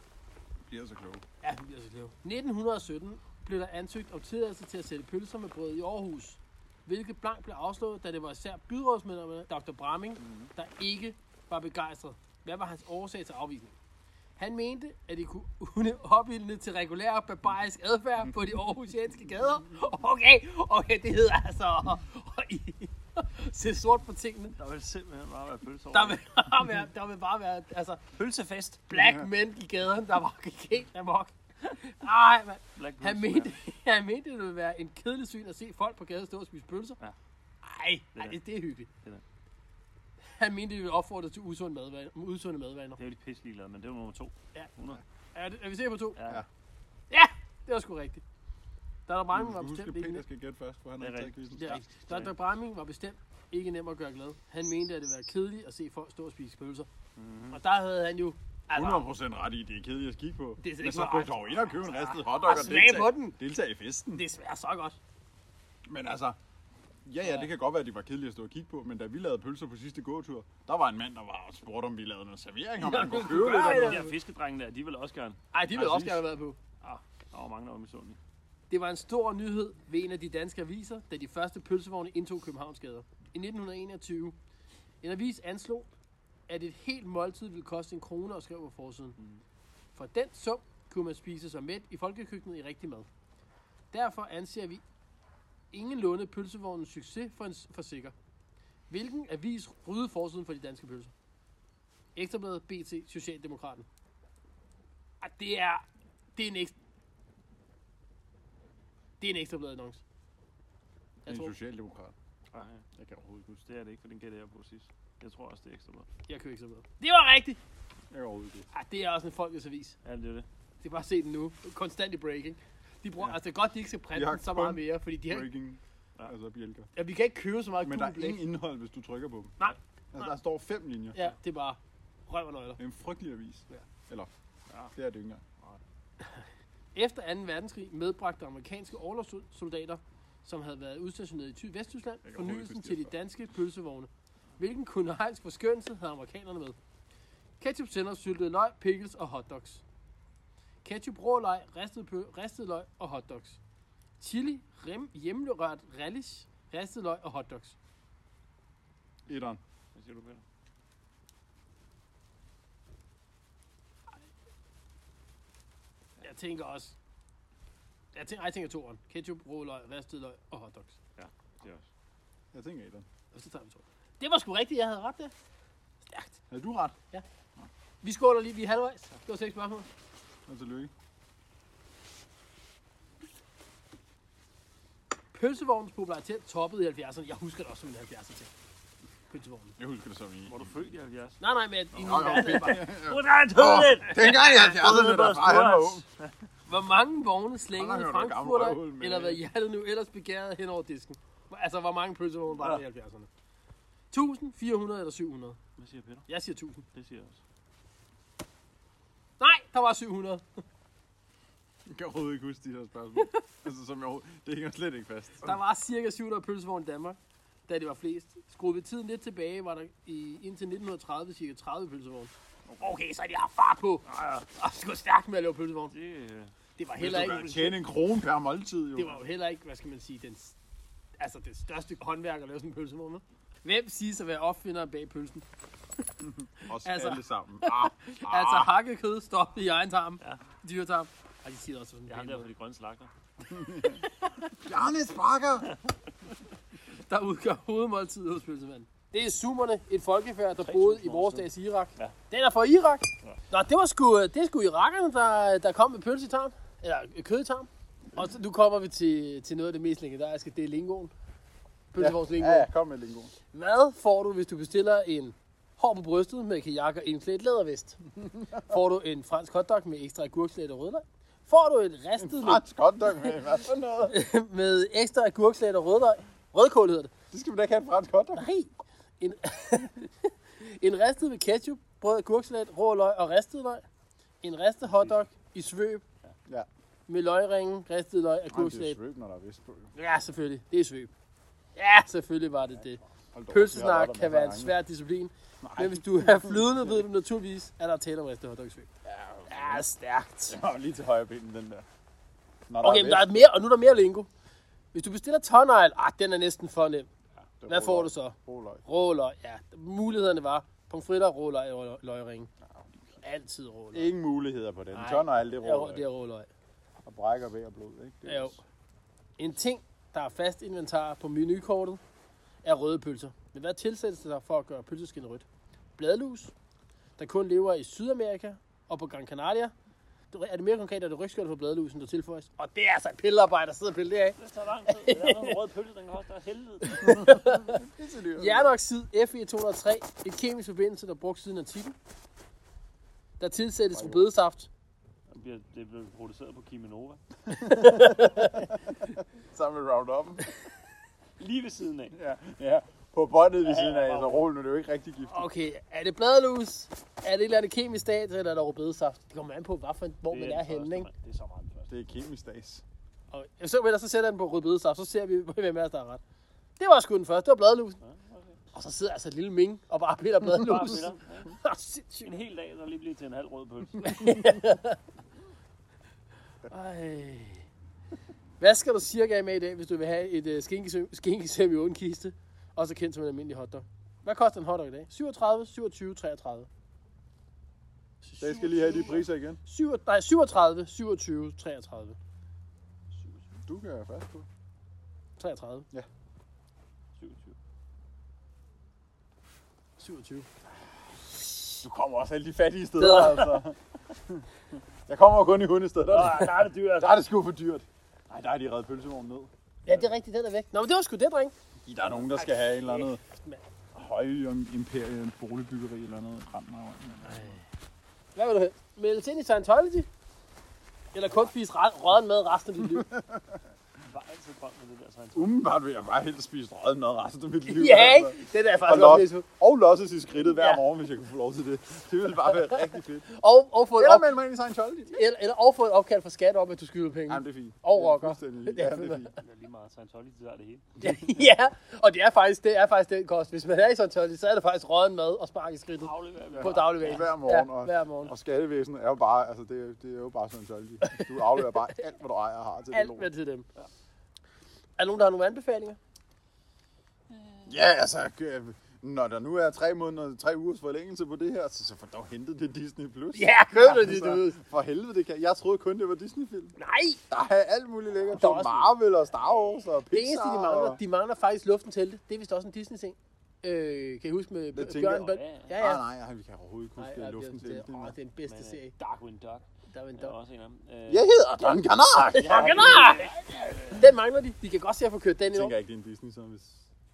Bliver så kloge. Ja, hun bliver så klog. 1917 blev der ansøgt om tilladelse til at sælge pølser med brød i Aarhus, hvilket blank blev afslået, da det var især byrådsmedlemmerne, Dr. Bramming, mm. der ikke var begejstret. Hvad var hans årsag til afvisning? Han mente, at det kunne kunne opildne til regulær barbarisk adfærd på de aarhusianske gader. Okay, okay, det hedder altså at se sort på tingene. Der vil simpelthen bare være pølser Der vil, bare være, der vil bare være, altså, Pølsefest. black men i gaden, der var helt amok. Nej, mand. Black Han pølse, mente, mand. han mente, det ville være en kedelig syn at se folk på gaden stå og spise pølser. Ja. Ej, er ej, det, det er hyggeligt. Det er Han mente, det ville opfordre til usunde madvaner. Usunde madvaner. Det er jo de pisse ligeglade, men det var nummer to. Ja. 100. Er, det, er vi sikre på to? Ja. Ja, Ja. ja. Det var sgu rigtigt. Der er der Bramming, Du var skal huske, bestemt at ikke Peter nem. skal gætte først, for han Det har er ikke taget rigtigt. quizzen. Det er Ja, rigtigt. det er Der, der Bramming var bestemt ikke nem at gøre glad. Han mente, at det ville være kedeligt at se folk stå og spise pølser. Mhm. Mm-hmm. Og der havde han jo... 100% ret i, det er kedeligt at skide på. Det er slet Men ikke så gå korrekt. dog ind og købe en ristet hotdog og Og smage på den. deltage, deltage i festen. det smager så godt. Men altså, ja, ja, det kan godt være, at de var kedelige at stå og kigge på, men da vi lavede pølser på sidste gåtur, der var en mand, der var og spurgte, om vi lavede noget servering, om man kunne købe lidt. Ej, eller De noget. der fiskedrenge der, de vil også gerne. Ej, de ville også Præcis. gerne have været på. Ah, der var mange, der var misundelige. Det var en stor nyhed ved en af de danske aviser, da de første pølsevogne indtog Københavns gader. I 1921. En avis anslog, at et helt måltid ville koste en krone og skrev på forsiden. For den sum kunne man spise sig mæt i folkekøkkenet i rigtig mad. Derfor anser vi ingenlunde pølsevognens succes for, en, for sikker. Hvilken avis ryddede forsiden for de danske pølser? Ekstrabladet, BT, Socialdemokraten. Ah, det er, det er en ekstra, det er en ekstrablad annonce. Jeg En tror, socialdemokrat. Nej, jeg kan overhovedet ikke huske. Det er det ikke, for den gætter jeg på sidst. Jeg tror også, det er ekstra blad. jeg kører ekstrabladet. Det var rigtigt! Jeg kan overhovedet ikke. Ah, det er også en folkets avis. Ja, det er det. Det er bare at se den nu. Konstant i breaking. De bruger, ja. altså det er godt, de ikke skal printe De har den så kun meget mere, fordi de har, Breaking. Ja. Altså bjælker. ja, vi kan ikke købe så meget Men der er gul blæk. ingen indhold, hvis du trykker på dem. Nej. Altså, der står fem linjer. Ja, det er bare røv og nøgler. Det er en frygtelig avis. Ja. Eller, Ja. det er det ikke engang. Efter 2. verdenskrig medbragte amerikanske overlovssoldater, som havde været udstationeret i Ty Vesttyskland, kan overhovedet ikke fornyelsen huske til de det før. danske pølsevogne. Hvilken kulinarisk forskønnelse havde amerikanerne med? Ketchup, sennep, syltet løg, pickles og hotdogs. Ketchup, rå løg, ristet, pø, ristet løg og hotdogs. Chili, rem, hjemlerørt relish, ristet løg og hotdogs. Etteren. Hvad siger du, Peter? Jeg tænker også... Jeg tænker, ej, jeg tænker toeren. Ketchup, rå løg, ristet løg og hotdogs. Ja, det er også. Jeg tænker etteren. Og så tager vi to. Det var sgu rigtigt, jeg havde ret der. Stærkt. Havde du ret? Vi skåler lige, vi er halvvejs. Det var seks spørgsmål. Og tillykke. Pølsevognens popularitet toppede i 70'erne. Jeg husker det også som en 70'er ting. Pølsevognen. Jeg husker det som i. Var du født i 70? Nej, nej, men i min Nå, nå, verden, Hvordan tog det? Dengang i 70'erne, der far, han var ung. hvor mange vogne slængede Godt nok er du et gammelt Frankfurter, røvhul, men- eller hvad hjertet nu ellers begærede hen over disken? Hvor- Altså, hvor mange pølsevogne var der i 70'erne? 1000, 400 eller 700? Hvad siger Peter? Jeg siger 1000. Det siger jeg også. Nej, der var 700. Jeg kan overhovedet ikke huske de her spørgsmål. altså, som jeg, overhovedet- det hænger slet ikke fast. Der var cirka 700 pølsevogne i Danmark, da det var flest. Skruede vi tiden lidt tilbage, var der i, indtil 1930 cirka 30 pølsevogne. Okay, så de har fart på. Og sgu stærkt med at lave pølsevogne. Det, øh, Det var Hvis heller du kan ikke, tjene en krone per måltid, jo. det var jo heller ikke, hvad skal man sige, den, s- altså det største håndværk at lave sådan en pølsevogn med. Hvem siges at være opfinderen bag pølsen? Os altså- altså... alle sammen. Ah, ah. Altså hakket kød stoppet i egen tarm. Ja. Dyretarm. Og de siger det også sådan jeg har en derfor måde. de grønne slagter. Bjarne Sparker! Der udgør hovedmåltid hos pølsemanden. Det er summerne, et folkefærd, der boede i vores dags Irak. Ja. Den er fra Irak. Ja. Nå, det var sgu, øh, det er sgu irakerne, der, der kom med pølse i tarm. Eller øh, kød i tarm. Og så, nu kommer vi til, til noget af det mest legendariske, det er lingoen. Pølsevogns ja. lingoen. Ja, ja, kom med lingo. Hvad får du, hvis du bestiller en hår på brystet med kajak og indklædt lædervest? får du en fransk hotdog med ekstra agurkslæt og rødløg? Får du et ristet med, Fransk hotdog med, hvad for noget? med ekstra agurkslæt og rødløg? Rødkål hedder det. Det skal vi da ikke have en fransk hotdog. Nej. En, en ristet med ketchup, brød, agurkslæt, rå løg og ristet løg. En ristet hotdog i svøb Ja. med løgringen, ristet løg og Ej, det er agurkslæt. svøb, når der er vest på. jo. Ja, selvfølgelig. Det er svøb. Ja, selvfølgelig var det det. Hold da op, vi har Pølsesnak rotter kan med være en drenge. svær disciplin. Men hvis du er flydende, ved du naturligvis, at der er tale om ristet hotdog i svøb. Ja, stærkt. Nå, lige til højre benen, den der. Når Okay, men der er mere, og nu er der mere lingo. Hvis du bestiller tonnegl, ah, den er næsten for nem. Hvad får du så? Roløg. Råløg, ja. Mulighederne var pomfritter, råløg og løgring. Altid råløg. Ingen muligheder på den. Nej. Tønder alt det Ja, det råløg. er råløg. Og brækker ved og blod, ikke? Det er Jo. En ting, der er fast inventar på menukortet, er røde pølser. Men hvad tilsættes der for at gøre pølseskindet rødt? Bladlus, der kun lever i Sydamerika og på Gran Canaria. Det- Er det mere konkret, er det rygskjoldet for bladlusen, der tilføjes? Og det er altså et pillearbejde, der sidder og piller det af. Det tager lang tid. Det er en rød pølse, den koster helvede. Jernoxid Fe203, et kemisk forbindelse, der er brugt siden antikken. Der tilsættes rødbedesaft, Det bliver, det bliver produceret på Kiminova. Sammen med Roundup. Lige ved siden af. Ja. ja. På båndet ved Ja, siden ja, af, bare så rolig. rollen er det jo ikke rigtig gift. Okay, er det bladlus? Er det et eller andet kemisk stat, eller er det rødbedesaft? Det kommer an på, hvad for, en- hvor man den er første, henne, ikke? mand. Det er så meget den første. Det er kemisk dags. Og så, eller så sætter jeg den på rødbedesaft, så ser vi, hvem af os, der er ret. Det var sgu den første, det var bladlus. Og så sidder altså et lille ming og bare piller Bare bladlus. piller. Åh, Sindssygt. En hel dag, der lige bliver til en halv rød pølse. Ej. Hvad skal du cirka have med i dag, hvis du vil have et uh, skinkesem i uden kiste? Også kendt som en almindelig hotdog. Hvad koster en hotdog i dag? 37, 27, 33. Det skal lige have de priser igen. 7, nej, 37, 27, 33. Du kan være fast på. 33, 27. 27. Du kommer også alle de fattige steder, Steder. altså. Jeg kommer kun i hundestedet. Der, er det- Ah, der er det dyrt. der er det sgu for dyrt. Nej, der er de reddet pølsevognen ned. Ja, det er rigtigt, den er væk. Nå, men det var sgu det, dreng. I- Der er nogen, der skal have en eller anden mand. høj imperium boligbyggeri eller noget. Kram mig over. Hvad vil du have? Melde ind i Scientology? Eller kun spise re- rødden med resten af dit liv? Jeg var altid drømt om det der science. Umiddelbart vil jeg bare helst spise røget mad resten af mit liv. ja, altså. ikke? Det der er Og, faktisk også los, lidt og losses i skridtet hver Ja. morgen, hvis jeg kunne få lov til det. Det ville bare være rigtig fedt. og, og, få et Eller op, melde mig ind i Scientology. eller, eller, og få et opkald fra skat om, at du skylder penge. Jamen, det er fint. Og Det er rocker. fuldstændig lige. Ja, Ja, det er fint. Det er lige meget Scientology, det er det hele. ja, og det er faktisk det er faktisk den kost. Hvis man er i Scientology, så er det faktisk rødden mad og spark i skridtet Afleverer vi. på daglig basis. Hver morgen. Ja, og- hver morgen. Og skattevæsenet er jo bare, altså det, er- det er jo bare Scientology. Du afleverer bare alt, hvad du ejer og har til det Alt lort. med til dem. Er der nogen, der har nogle anbefalinger? Ja, altså, øh, når der nu er tre måneder, tre ugers forlængelse på det her, så, så får dog hentet det Disney+. Plus. Altså, Ja, køb det, dit ud. For helvede, det kan. jeg troede kun, det var Disney-film. Nej, Der er alt muligt lækkert. Der Der er også- Marvel og Star Wars og Pixar. det eneste, de mangler, og- de mangler faktisk luften til det. Det er vist også en Disney-ting. Øh, kan I huske med tænker Bjørn? jeg. Bjørn? Nej, Ja, ja. Ah, nej, nej, vi kan overhovedet ikke huske, det er luften til. det, åh, det er den bedste Men, øh, serie. Darkwing Duck Der er en er dog. også en af dem. Øh, Jeg hedder Don Ganak. Den mangler de. De kan godt se at få kørt den Jeg i år. tænker ikke, det er en Disney, så hvis...